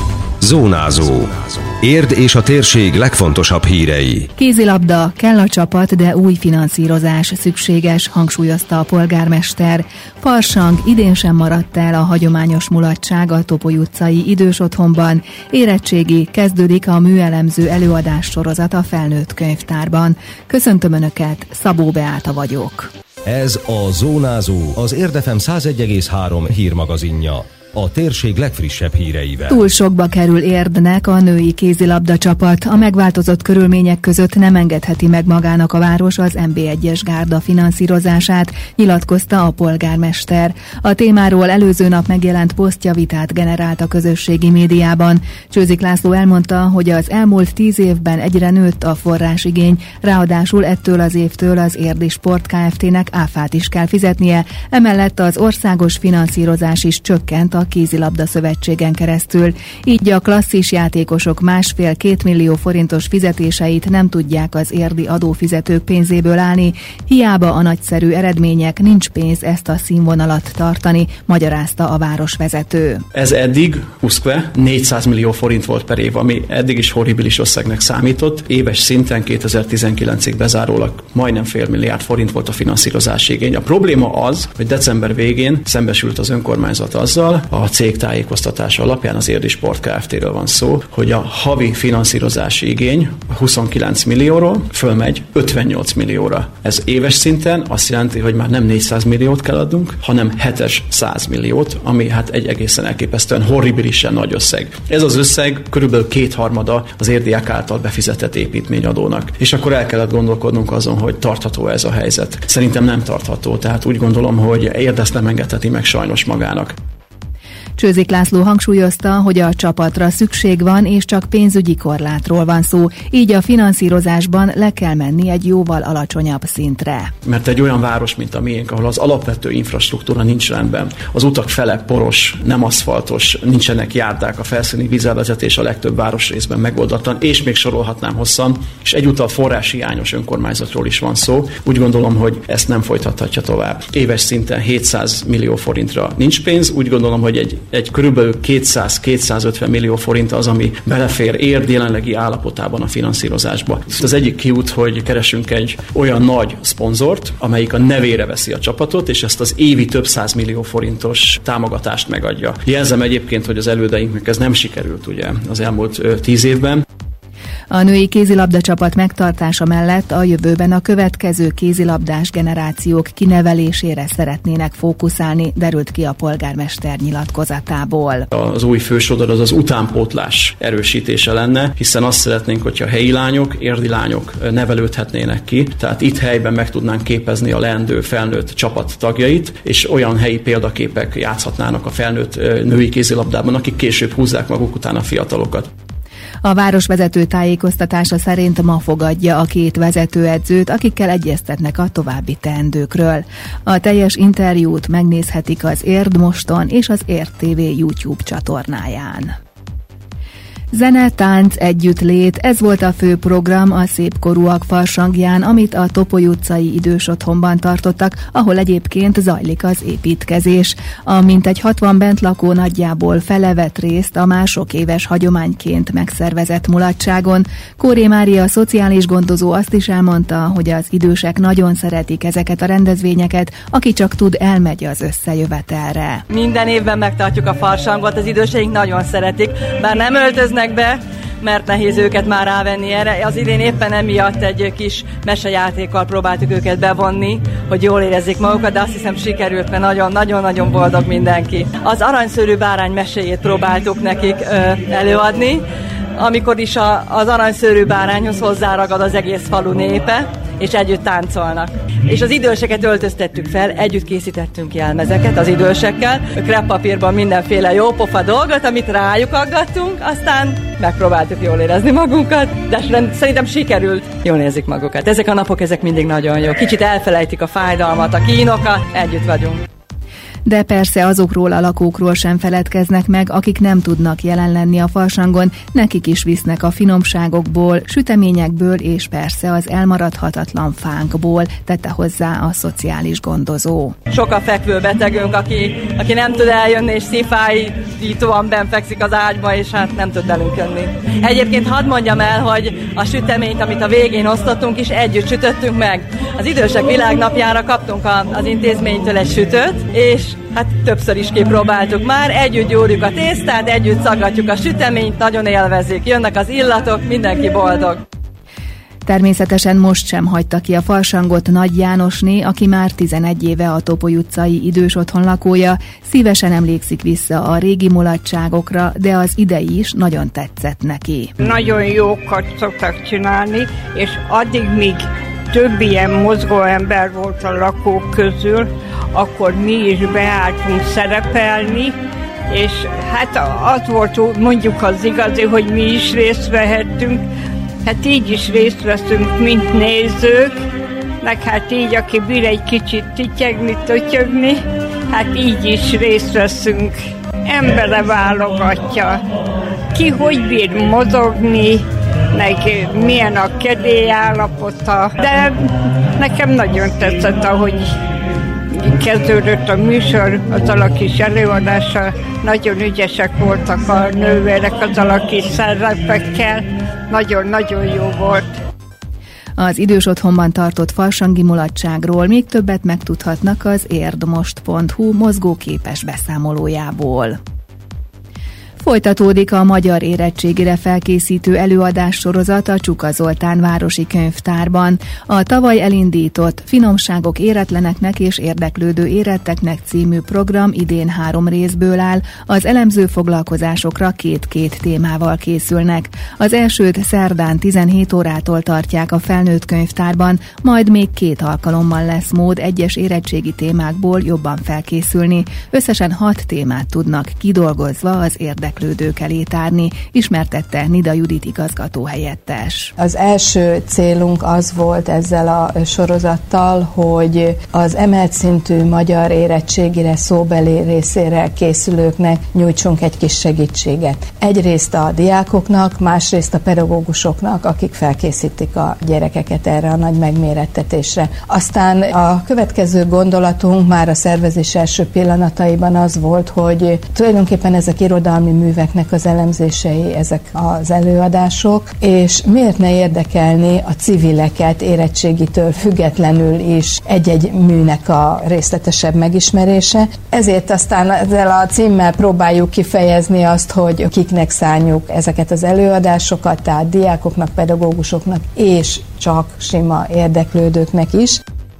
Zónázó. Érd és a térség legfontosabb hírei. Kézilabda, kell a csapat, de új finanszírozás szükséges, hangsúlyozta a polgármester. Farsang idén sem maradt el a hagyományos mulatság a Topoly utcai idős otthonban. Érettségi kezdődik a műelemző előadás sorozat a felnőtt könyvtárban. Köszöntöm Önöket, Szabó Beáta vagyok. Ez a Zónázó, az Érdefem 101,3 hírmagazinja a térség legfrissebb híreivel. Túl sokba kerül Érdnek a női kézilabda csapat. A megváltozott körülmények között nem engedheti meg magának a város az MB1-es gárda finanszírozását, nyilatkozta a polgármester. A témáról előző nap megjelent posztja vitát generált a közösségi médiában. Csőzik László elmondta, hogy az elmúlt tíz évben egyre nőtt a forrásigény, ráadásul ettől az évtől az Érdi Sport Kft-nek áfát is kell fizetnie, emellett az országos finanszírozás is csökkent a kézilabda szövetségen keresztül, így a klasszis játékosok másfél-két millió forintos fizetéseit nem tudják az érdi adófizetők pénzéből állni, hiába a nagyszerű eredmények nincs pénz ezt a színvonalat tartani, magyarázta a városvezető. Ez eddig 400 millió forint volt per év, ami eddig is horribilis összegnek számított. Éves szinten 2019-ig bezárólag majdnem fél milliárd forint volt a finanszírozási igény. A probléma az, hogy december végén szembesült az önkormányzat azzal, a cég tájékoztatása alapján az Érdi Sport Kft-ről van szó, hogy a havi finanszírozási igény 29 millióról fölmegy 58 millióra. Ez éves szinten azt jelenti, hogy már nem 400 milliót kell adnunk, hanem 7-es 100 milliót, ami hát egy egészen elképesztően horribilisen nagy összeg. Ez az összeg körülbelül kétharmada az érdiák által befizetett építményadónak. És akkor el kellett gondolkodnunk azon, hogy tartható ez a helyzet. Szerintem nem tartható, tehát úgy gondolom, hogy érdezt nem engedheti meg sajnos magának. Csőzik László hangsúlyozta, hogy a csapatra szükség van, és csak pénzügyi korlátról van szó, így a finanszírozásban le kell menni egy jóval alacsonyabb szintre. Mert egy olyan város, mint a miénk, ahol az alapvető infrastruktúra nincs rendben, az utak fele poros, nem aszfaltos, nincsenek járdák, a felszíni vízelvezetés a legtöbb városrészben megoldatlan, és még sorolhatnám hosszan, és egyúttal forráshiányos önkormányzatról is van szó. Úgy gondolom, hogy ezt nem folytathatja tovább. Éves szinten 700 millió forintra nincs pénz, úgy gondolom, hogy egy egy körülbelül 200-250 millió forint az, ami belefér érd jelenlegi állapotában a finanszírozásba. Az egyik kiút, hogy keresünk egy olyan nagy szponzort, amelyik a nevére veszi a csapatot, és ezt az évi több száz millió forintos támogatást megadja. Jelzem egyébként, hogy az elődeinknek ez nem sikerült ugye az elmúlt tíz évben. A női kézilabda csapat megtartása mellett a jövőben a következő kézilabdás generációk kinevelésére szeretnének fókuszálni, derült ki a polgármester nyilatkozatából. Az új fősodor az az utánpótlás erősítése lenne, hiszen azt szeretnénk, hogyha helyi lányok, érdi lányok nevelődhetnének ki, tehát itt helyben meg tudnánk képezni a leendő felnőtt csapat tagjait, és olyan helyi példaképek játszhatnának a felnőtt női kézilabdában, akik később húzzák maguk után a fiatalokat. A városvezető tájékoztatása szerint ma fogadja a két vezetőedzőt, akikkel egyeztetnek a további teendőkről. A teljes interjút megnézhetik az Érd Moston és az Érd TV YouTube csatornáján. Zene, tánc, együttlét, ez volt a fő program a szépkorúak farsangján, amit a Topoly utcai idős otthonban tartottak, ahol egyébként zajlik az építkezés. A mintegy 60 bent lakó nagyjából felevett részt a mások éves hagyományként megszervezett mulatságon. Kóré Mária, szociális gondozó azt is elmondta, hogy az idősek nagyon szeretik ezeket a rendezvényeket, aki csak tud, elmegy az összejövetelre. Minden évben megtartjuk a farsangot, az időseink nagyon szeretik, bár nem öltöznek jönnek be, mert nehéz őket már rávenni erre. Az idén éppen emiatt egy kis mesejátékkal próbáltuk őket bevonni, hogy jól érezzék magukat, de azt hiszem sikerült, mert nagyon-nagyon-nagyon boldog mindenki. Az aranyszőrű bárány meséjét próbáltuk nekik ö, előadni, amikor is a, az aranyszőrű bárányhoz hozzáragad az egész falu népe, és együtt táncolnak. És az időseket öltöztettük fel, együtt készítettünk jelmezeket az idősekkel, kreppapírban mindenféle jó pofa dolgot, amit rájuk aggattunk, aztán megpróbáltuk jól érezni magunkat, de szerintem sikerült, jól érzik magukat. Ezek a napok, ezek mindig nagyon jó. Kicsit elfelejtik a fájdalmat, a kínokat, együtt vagyunk. De persze azokról a lakókról sem feledkeznek meg, akik nem tudnak jelen lenni a farsangon, nekik is visznek a finomságokból, süteményekből és persze az elmaradhatatlan fánkból, tette hozzá a szociális gondozó. Sok a fekvő betegünk, aki, aki nem tud eljönni, és szifájítóan benfekszik az ágyba, és hát nem tud velünk jönni. Egyébként hadd mondjam el, hogy a süteményt, amit a végén osztottunk is, együtt sütöttünk meg. Az idősek világnapjára kaptunk az intézménytől egy sütőt, és hát többször is kipróbáltuk már, együtt gyúrjuk a tésztát, együtt szaggatjuk a süteményt, nagyon élvezik, jönnek az illatok, mindenki boldog. Természetesen most sem hagyta ki a farsangot Nagy Jánosné, aki már 11 éve a Topoly utcai idős otthon lakója, szívesen emlékszik vissza a régi mulatságokra, de az idei is nagyon tetszett neki. Nagyon jókat szoktak csinálni, és addig, míg több ilyen mozgó ember volt a lakók közül, akkor mi is beálltunk szerepelni, és hát az volt mondjuk az igazi, hogy mi is részt vehettünk, hát így is részt veszünk, mint nézők, meg hát így, aki bír egy kicsit tityegni, tötyögni, hát így is részt veszünk. Embere válogatja, ki hogy bír mozogni, meg milyen a kedély állapota, de nekem nagyon tetszett, ahogy kezdődött a műsor az alakis előadása, nagyon ügyesek voltak a nővérek az alakis szerepekkel, nagyon-nagyon jó volt. Az idős otthonban tartott farsangi mulatságról még többet megtudhatnak az érdmost.hu mozgóképes beszámolójából. Folytatódik a magyar érettségire felkészítő előadás sorozat a Csuka Zoltán Városi Könyvtárban. A tavaly elindított Finomságok éretleneknek és érdeklődő éretteknek című program idén három részből áll, az elemző foglalkozásokra két-két témával készülnek. Az elsőt szerdán 17 órától tartják a felnőtt könyvtárban, majd még két alkalommal lesz mód egyes érettségi témákból jobban felkészülni. Összesen hat témát tudnak kidolgozva az érdek érdeklődők elé tárni, ismertette Nida Judit igazgató helyettes. Az első célunk az volt ezzel a sorozattal, hogy az emelt szintű magyar érettségire szóbeli részére készülőknek nyújtsunk egy kis segítséget. Egyrészt a diákoknak, másrészt a pedagógusoknak, akik felkészítik a gyerekeket erre a nagy megmérettetésre. Aztán a következő gondolatunk már a szervezés első pillanataiban az volt, hogy tulajdonképpen ezek irodalmi műveknek az elemzései ezek az előadások, és miért ne érdekelni a civileket érettségitől függetlenül is egy-egy műnek a részletesebb megismerése. Ezért aztán ezzel a címmel próbáljuk kifejezni azt, hogy kiknek szálljuk ezeket az előadásokat, tehát diákoknak, pedagógusoknak és csak sima érdeklődőknek is.